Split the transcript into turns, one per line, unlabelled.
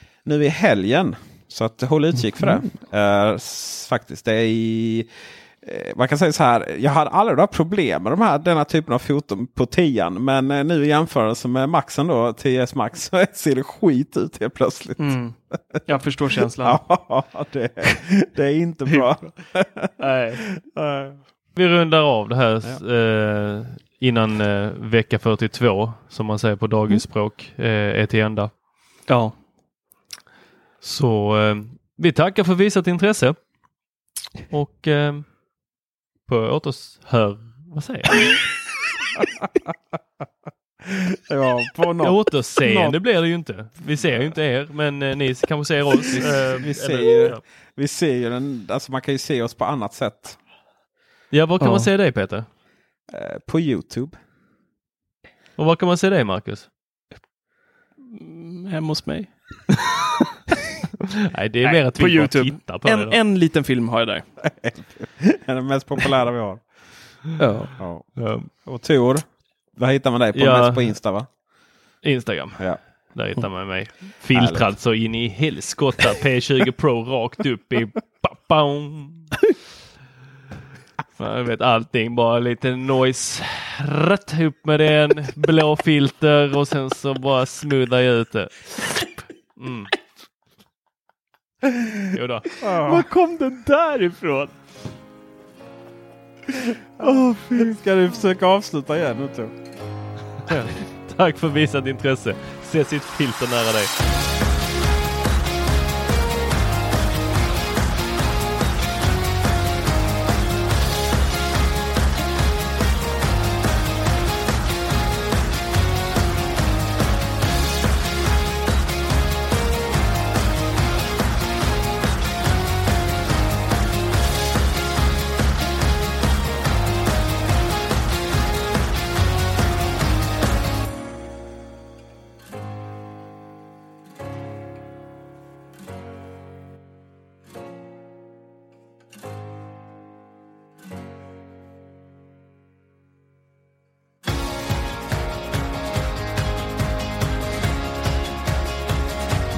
nu i helgen. Så att håll utkik för det. S- faktiskt, det är i... eh, Man kan säga så här, jag hade aldrig några problem med de här, denna typen av foton på 10 Men eh, nu i jämförelse med Maxen då, 10S Max, så ser det skit ut helt plötsligt.
Mm. Jag förstår känslan.
Ja, det, det är inte bra.
Nej.
Vi rundar av det här eh, innan eh, vecka 42 som man säger på dagisspråk eh, är till ända.
Ja.
Så eh, vi tackar för visat intresse. Och på återhör... Vad säger jag?
Ja, på något.
Återseende
något.
blir det ju inte. Vi ser ju inte er, men eh, ni kanske ser oss. Eh,
Vi ser
eller-
ju,
ja.
vi ser ju den, alltså man kan ju se oss på annat sätt.
Ja, var kan
Ja.
man se dig Peter?
Eh, på Youtube.
Och var kan man se dig Marcus?
Mm, Hemma hos mig.
Nej, det är
Nej,
mer att
på
vi bara
YouTube.
tittar på
En, en liten film har jag där.
Det är den mest populära vi har.
Ja.
Ja. Och Tor, vad hittar man dig på?
Ja.
Mest på Insta va?
Instagram.
Ja.
Där hittar man mig. Filtrad så in i helskotta. P20 Pro rakt upp i... Jag vet allting. Bara lite noise. Rätt upp med den. Blå filter och sen så bara smoothar jag ut det. Mm. Jo då.
Var kom den där ifrån?
Oh, Ska du försöka avsluta igen nu
Tack för visat intresse. Ses i ett filter nära dig.